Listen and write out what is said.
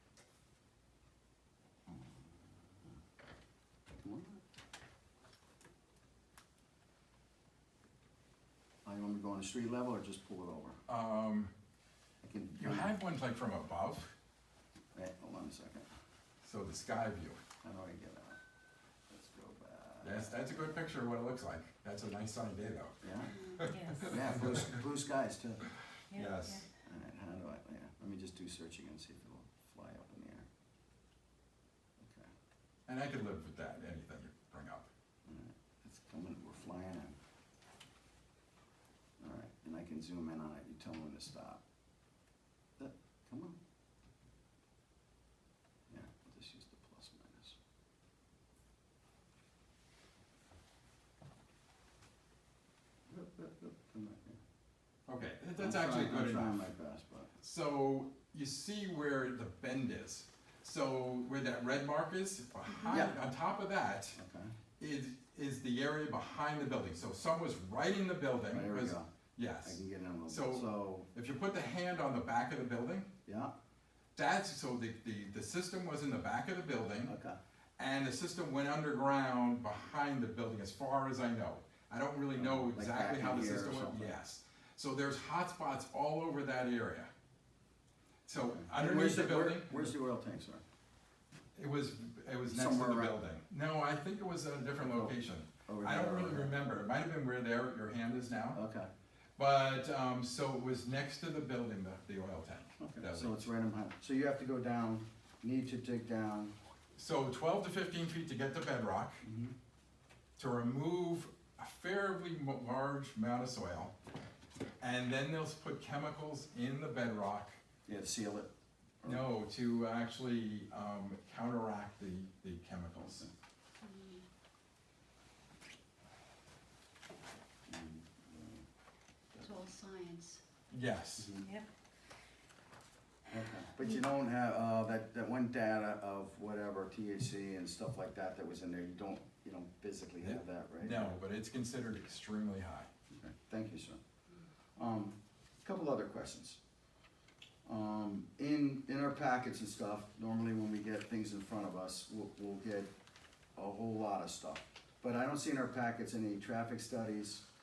Come on. Oh, you want me to go on the street level or just pull it over? Um, I can. you had ones like from above, Wait, hold on a second, so the sky view. how do I get out? Let's go back. That's, that's a good picture of what it looks like. That's a nice sunny day though. Yeah, Yes. yeah, blue, s- blue skies too. Yeah, Yes. Alright, how do I, yeah, let me just do search again, see if it'll fly up in the air. Okay, And I could live with that, anything you bring up. alright, it's coming, we're flying in. Alright, and I can zoom in on it, you tell me when to stop. That, come on. Yeah, I'll just use the plus minus. Look, look, look, come back here. Okay, that- that's I'm actually trying- good enough. I'm trying my best, but. So you see where the bend is. So where that red mark is, behind, Yeah. on top of that Okay, is, is the area behind the building. So someone's right in the building. there we because- go. I Yes. can get in a little bit. So- So, If you put the hand on the back of the building, yeah, that's, so the, the, the system was in the back of the building okay. and the system went underground behind the building as far as I know. I don't really know Like exactly back how in the here or system went, something. yes. So there's hotspots all over that area. So Where's underneath the where- building. Where's the oil tank, sir? It was, it was next to the Somewhere around- Oh, building. No, I think it was at a different location. Over I don't there, really or- remember. It might have been where there, your hand is now. Okay, But, um, so it was next to the building, the, the oil tank. okay, that so leak. it's right in behind, so you have to go down, need to dig down. So twelve to fifteen feet to get to bedrock, Mhm. to remove a fairly mo- large amount of soil. And then they'll s- put chemicals in the bedrock, Yeah, seal it. no, to actually, um, counteract the, the chemicals. Mm, It's all science. Yes, mhm. Yep. Okay. But you don't have, uh, that, that one data of whatever THC and stuff like that that was in there, you don't, you don't physically have that, right? no, but it's considered extremely high. Okay, Thank you, sir. Um, couple other questions. Um, in, in our packets and stuff, normally when we get things in front of us, we'll, we'll get a whole lot of stuff. But I don't see in our packets any traffic studies,